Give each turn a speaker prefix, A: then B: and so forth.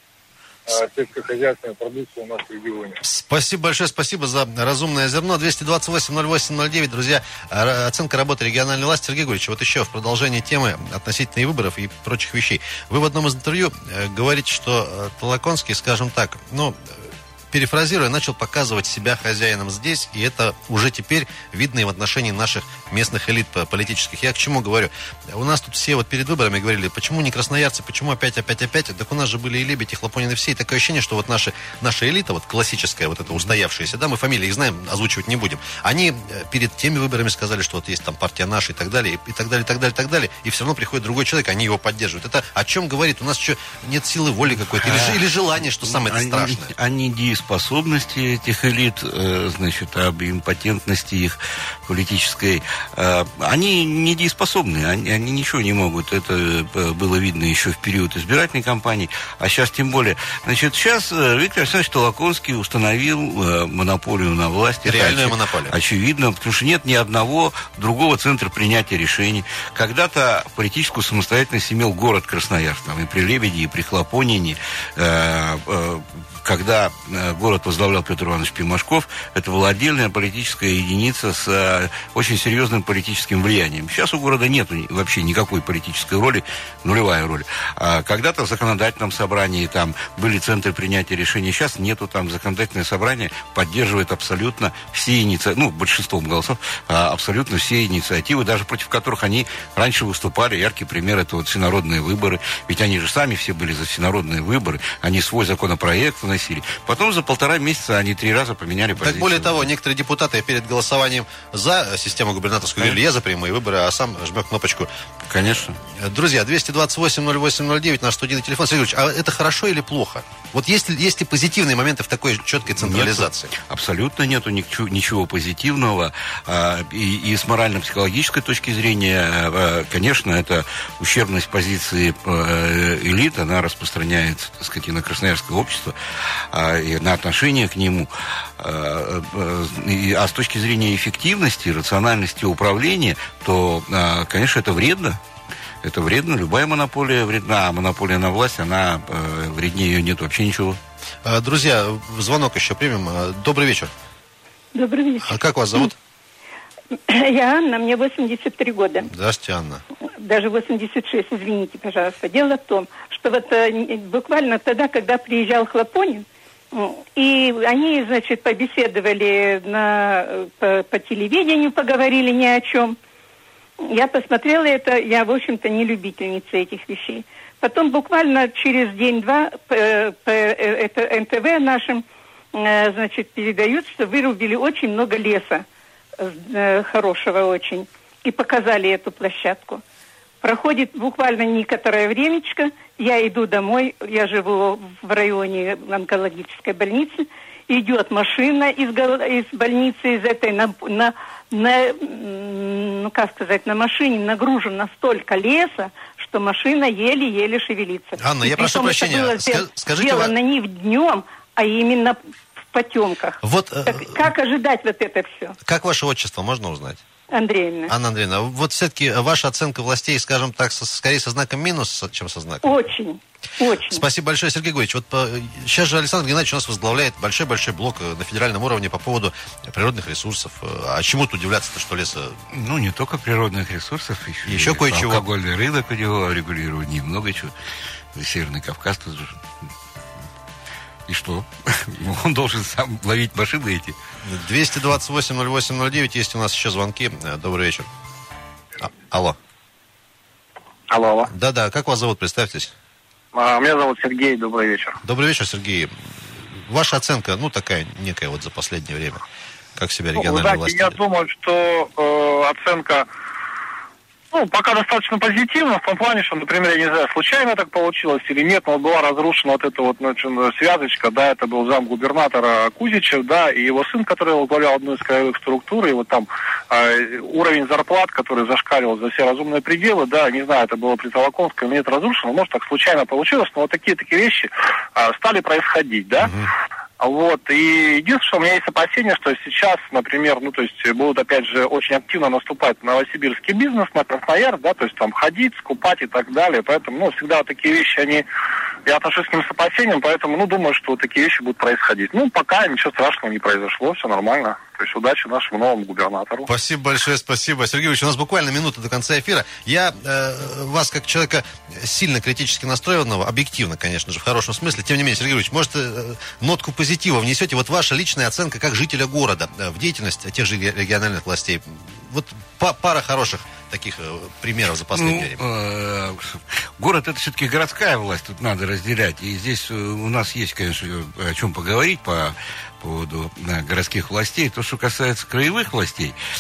A: сельскохозяйственной продукции у нас в регионе.
B: Спасибо большое, спасибо за разумное зерно. 228-08-09, друзья, оценка работы региональной власти. Сергей Григорьевич, вот еще в продолжении темы относительно и выборов, и прочих вещей. Вы в одном из интервью э, говорите, что э, Толоконский, скажем так, ну, перефразируя, начал показывать себя хозяином здесь, и это уже теперь видно и в отношении наших местных элит политических. Я к чему говорю? У нас тут все вот перед выборами говорили, почему не красноярцы, почему опять, опять, опять? Так у нас же были и Лебедь, и Хлопонин, и все. И такое ощущение, что вот наши, наша элита, вот классическая, вот эта устоявшаяся, да, мы фамилии их знаем, озвучивать не будем. Они э, перед теми выборами сказали, что вот есть там партия наша и так далее, и так далее, и так далее, и так далее. И все равно приходит другой человек, они его поддерживают. Это о чем говорит? У нас что, нет силы воли какой-то? Или, или желания, что самое
C: они,
B: страшное?
C: Они способности этих элит, э, значит, об импотентности их политической, э, они недееспособны, они, они ничего не могут. Это э, было видно еще в период избирательной кампании, а сейчас тем более. Значит, сейчас Виктор Александрович Толоконский установил монополию на власть.
B: Реальную Это, монополию.
C: Очевидно, потому что нет ни одного другого центра принятия решений. Когда-то политическую самостоятельность имел город Красноярск, там и при Лебеде, и при Хлопонине, э, город возглавлял Петр Иванович Пимашков, это была отдельная политическая единица с э, очень серьезным политическим влиянием. Сейчас у города нет вообще никакой политической роли, нулевая роль. А когда-то в законодательном собрании там были центры принятия решений, сейчас нету там законодательное собрание поддерживает абсолютно все инициативы, ну, большинством голосов, а, абсолютно все инициативы, даже против которых они раньше выступали. Яркий пример это вот всенародные выборы. Ведь они же сами все были за всенародные выборы. Они свой законопроект вносили. Потом за полтора месяца они три раза поменяли позицию.
B: Так более того, некоторые депутаты перед голосованием за систему губернаторскую говорили, я за прямые выборы, а сам жмет кнопочку.
C: Конечно.
B: Друзья, 228-08-09, наш студийный телефон. Сергей Ильич, а это хорошо или плохо? Вот есть ли, есть ли позитивные моменты в такой четкой централизации?
C: Нету, абсолютно нету ничего, ничего позитивного. А, и, и с морально-психологической точки зрения, а, конечно, это ущербность позиции а, элит, она распространяется, так сказать, и на красноярское общество, и на отношение к нему. А с точки зрения эффективности, рациональности управления, то, конечно, это вредно это вредно, любая монополия вредна, а монополия на власть, она э, вреднее ее нет вообще ничего.
B: А, друзья, звонок еще примем. А, добрый вечер.
D: Добрый вечер.
B: А как вас зовут?
D: Я Анна, мне 83 года.
B: Здравствуйте, Анна.
D: Даже 86, извините, пожалуйста. Дело в том, что вот э, буквально тогда, когда приезжал Хлопонин, и они, значит, побеседовали на, э, по, по телевидению, поговорили ни о чем – я посмотрела это, я, в общем-то, не любительница этих вещей. Потом буквально через день-два по, это НТВ нашим, э, значит, передают, что вырубили очень много леса, э, хорошего очень, и показали эту площадку. Проходит буквально некоторое времечко, я иду домой, я живу в районе онкологической больницы, идет машина из, из больницы, из этой, на, на, на, ну как сказать, на машине нагружено столько леса, что машина еле-еле шевелится.
B: Анна, я прошу прощения,
D: было
B: Ска- скажите...
D: Сделано не в днем, а именно в потемках.
B: Вот,
D: так, э, как ожидать вот это все?
B: Как ваше отчество, можно узнать?
D: Андреевна.
B: Анна Андреевна, вот все-таки ваша оценка властей, скажем так, со, скорее со знаком минус, чем со знаком?
D: Очень. Очень.
B: Спасибо большое, Сергей Григорьевич. Вот по, сейчас же Александр Геннадьевич у нас возглавляет большой-большой блок э, на федеральном уровне по поводу природных ресурсов. Э, а чему тут удивляться-то, что леса...
C: Ну, не только природных ресурсов, еще,
B: еще кое-чего.
C: Алкогольный рынок у него регулирование, много чего. Северный Кавказ тут же и что? Он должен сам ловить машины эти.
B: 228-08-09. Есть у нас еще звонки. Э, добрый вечер. А, алло.
E: Алло, алло.
B: Да-да, как вас зовут? Представьтесь.
E: А, меня зовут Сергей. Добрый вечер.
B: Добрый вечер, Сергей. Ваша оценка, ну, такая некая вот за последнее время. Как себя региональные ну, знаете, власти?
E: Я думаю, что э, оценка ну, пока достаточно позитивно, в том плане, что, например, я не знаю, случайно так получилось или нет, но была разрушена вот эта вот значит, связочка, да, это был зам губернатора Кузичев, да, и его сын, который возглавлял одну из краевых структур, и вот там э, уровень зарплат, который зашкаливал за все разумные пределы, да, не знаю, это было при Толоконском или это разрушено, может так случайно получилось, но вот такие такие вещи э, стали происходить, да. Вот, и единственное, что у меня есть опасения, что сейчас, например, ну, то есть будут, опять же, очень активно наступать новосибирский бизнес, на Красноярск, да, то есть там ходить, скупать и так далее, поэтому, ну, всегда такие вещи, они, я отношусь к ним с опасением, поэтому, ну, думаю, что такие вещи будут происходить. Ну, пока ничего страшного не произошло, все нормально. То есть удачи нашему новому губернатору.
B: Спасибо большое, спасибо. Сергей Ильич, у нас буквально минута до конца эфира. Я э, вас, как человека сильно критически настроенного, объективно, конечно же, в хорошем смысле, тем не менее, Сергей Ильич, может, э, нотку позитива внесете? Вот ваша личная оценка как жителя города э, в деятельность тех же региональных властей. Вот па пара хороших таких э, примеров за последнее ну, время.
C: Э, город это все-таки городская власть, тут надо разделять. И здесь э, у нас есть, конечно, о чем поговорить по поводу да, городских властей. То, что касается краевых властей,